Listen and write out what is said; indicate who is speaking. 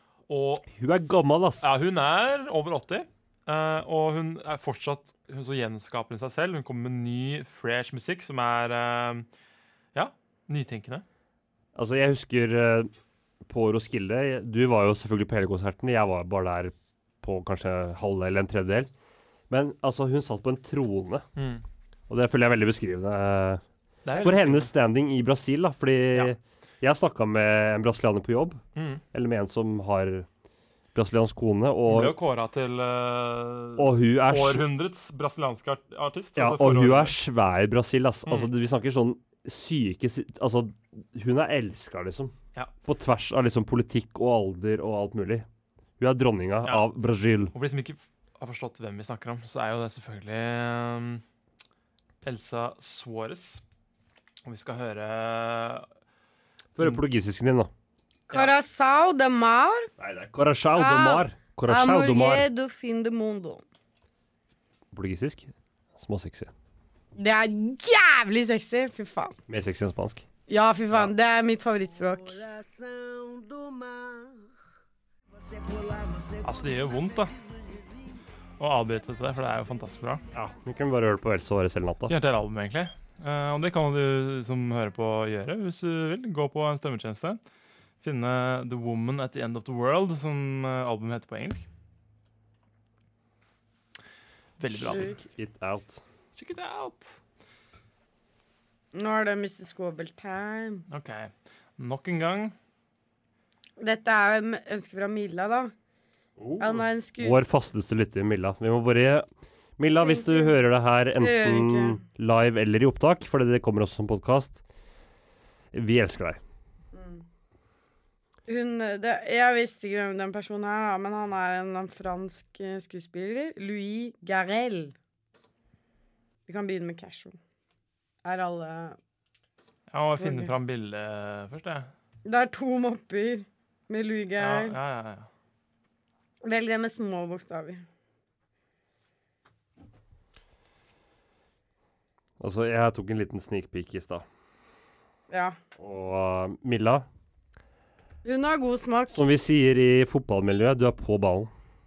Speaker 1: Og
Speaker 2: Hun er gammel, ass.
Speaker 1: ja, hun er over 80, eh, og hun er fortsatt hun så gjenskaper hun seg selv. Hun kommer med ny, fresh musikk som er eh, ja, nytenkende.
Speaker 2: Altså, jeg husker eh, på Roskilde jeg- Du var jo selvfølgelig på hele konserten. Jeg var bare der på kanskje halve eller en tredjedel. Men altså, hun satt på en trone,
Speaker 1: Mm.
Speaker 2: og det føler jeg er veldig beskrivende.
Speaker 1: Det er
Speaker 2: eh, For
Speaker 1: veldig
Speaker 2: hennes standing i Brasil, da, fordi
Speaker 1: Ja.
Speaker 2: jeg snakka med en brasilianer på jobb,
Speaker 1: Mm.
Speaker 2: eller med en som har brasiliansk kone,
Speaker 1: Ble jo
Speaker 2: og,
Speaker 1: kåra til eh,
Speaker 2: og hun er
Speaker 1: århundrets brasilianske art- artist.
Speaker 2: Ja,
Speaker 1: altså Mm.
Speaker 2: og hun
Speaker 1: forår-
Speaker 2: er svær i Brasil, ass. Altså, vi snakker sånn syke si- Altså, hun er elska, liksom.
Speaker 1: Ja.
Speaker 2: På tvers av liksom politikk og alder og alt mulig. Hun er dronninga
Speaker 1: Ja. Mm.
Speaker 2: av Brasil.
Speaker 1: Og for de som ikke f- har forstått hvem vi snakker om, så er jo det selvfølgelig ehm, Elsa Suárez. Og vi skal høre eh,
Speaker 2: Før
Speaker 1: Mm.
Speaker 2: portugisisken din, da.
Speaker 3: Corazao de mar,
Speaker 2: Nei, det er Corachau do
Speaker 3: Ah.
Speaker 2: Mar. Corachau do Mar.
Speaker 3: amor do fim de mundo.
Speaker 2: Portugisisk. Småsexy.
Speaker 3: Det er jævlig sexy! Fy faen.
Speaker 2: Mer sexy enn spansk.
Speaker 3: Ja, fy faen. Det er mitt favorittspråk.
Speaker 1: Altså, det gjør vondt, da. Å avbryte dette, for det er jo fantastisk bra.
Speaker 2: Ja, Vi kan bare høre på Elsa Suárez hele natta.
Speaker 1: Gjør til album, egentlig. Eh, og det kan du som hører på gjøre, hvis du vil. Gå på en stemmetjeneste. Finne The Woman at the End of the World, som eh, albumet heter på engelsk. Veldig bra. album.
Speaker 2: It out.
Speaker 1: Check it out!
Speaker 3: Nå er det Mr. Squabble time.
Speaker 1: OK. Nok en gang.
Speaker 3: Dette er jo et ønske fra Milla, da. Han er en
Speaker 2: Oh. Vår
Speaker 3: skuespiller
Speaker 2: fasteste lytter, Milla. Vi må bare Milla, hvis du hører det her
Speaker 3: gjør vi
Speaker 2: enten live eller i opptak, fordi det kommer også som podkast Vi elsker deg.
Speaker 3: Hun, det, Jeg visste ikke hvem den personen er, da, men han er en, en fransk eh, skuespiller. Louis Garel. Vi kan begynne med Casho. Er alle
Speaker 1: Jeg må finne
Speaker 3: Ok.
Speaker 1: fram bildet først, jeg.
Speaker 3: Det er to mopper med Louis
Speaker 1: Ja,
Speaker 3: Garel.
Speaker 1: ja, ja, ja.
Speaker 3: Velg det med små bokstaver.
Speaker 2: Altså, jeg tok en liten sneak peek i stad.
Speaker 3: Ja.
Speaker 2: Og uh, Milla,
Speaker 3: Hun har god smak.
Speaker 2: som vi sier i fotballmiljøet, du er på ballen.